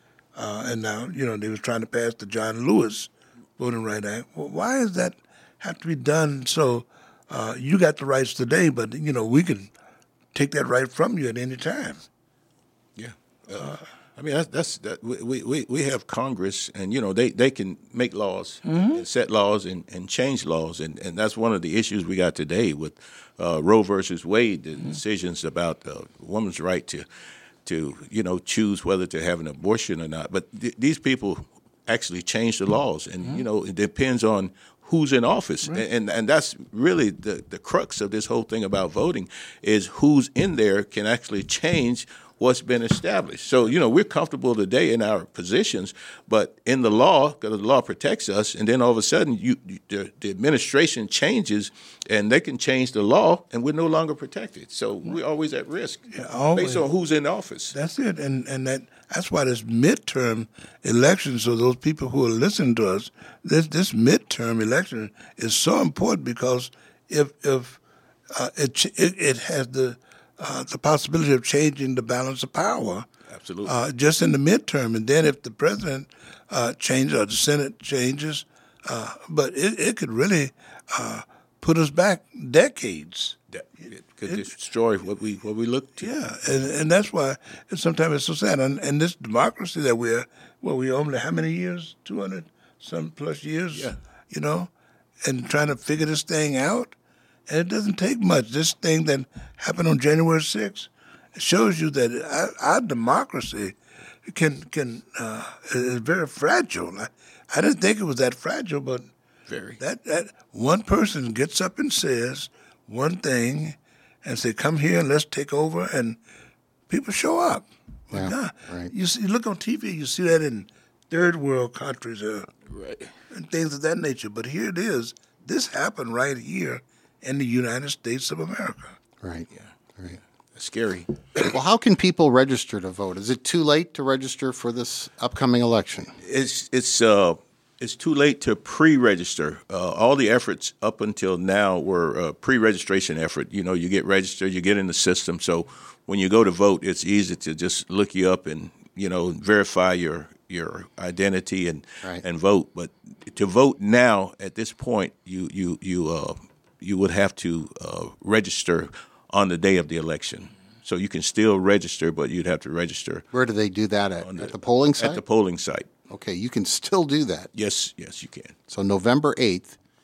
uh, and now you know they was trying to pass the John Lewis Voting Right Act. Well, why does that have to be done? So uh, you got the rights today, but you know we can take that right from you at any time. Yeah. I mean, that's, that's that we, we, we have Congress, and you know they, they can make laws, mm-hmm. and set laws, and, and change laws, and, and that's one of the issues we got today with uh, Roe versus Wade, the mm-hmm. decisions about a woman's right to to you know choose whether to have an abortion or not. But th- these people actually change the laws, and mm-hmm. you know it depends on who's in office, right. and and that's really the the crux of this whole thing about voting is who's in there can actually change what's been established. So, you know, we're comfortable today in our positions, but in the law, because the law protects us, and then all of a sudden you, you the, the, administration changes and they can change the law and we're no longer protected. So we're always at risk yeah, always. based on who's in office. That's it. And and that that's why this midterm election, so those people who are listening to us, this this midterm election is so important because if if uh, it, it it has the uh, the possibility of changing the balance of power. Absolutely. Uh, just in the midterm, and then if the president uh, changes or the Senate changes, uh, but it, it could really uh, put us back decades. It could it, destroy what we what we look to. Yeah, and, and that's why sometimes it's so sad. And, and this democracy that we're well, we only how many years? Two hundred some plus years. Yeah. You know, and trying to figure this thing out. And it doesn't take much. This thing that happened on January 6th shows you that our, our democracy can can uh, is very fragile. I, I, didn't think it was that fragile, but very that that one person gets up and says one thing, and say, "Come here and let's take over," and people show up. Yeah, God, right. You see, you look on TV, you see that in third world countries, uh, right, and things of that nature. But here it is. This happened right here in the United States of America. Right. Yeah. Right. Scary. well, how can people register to vote? Is it too late to register for this upcoming election? It's it's uh it's too late to pre-register. Uh, all the efforts up until now were uh, pre-registration effort. You know, you get registered, you get in the system. So when you go to vote, it's easy to just look you up and you know verify your your identity and right. and vote. But to vote now at this point, you you you uh, you would have to uh, register on the day of the election. So you can still register, but you'd have to register. Where do they do that at? The, at the polling site? At the polling site. Okay, you can still do that. Yes, yes, you can. So November 8th,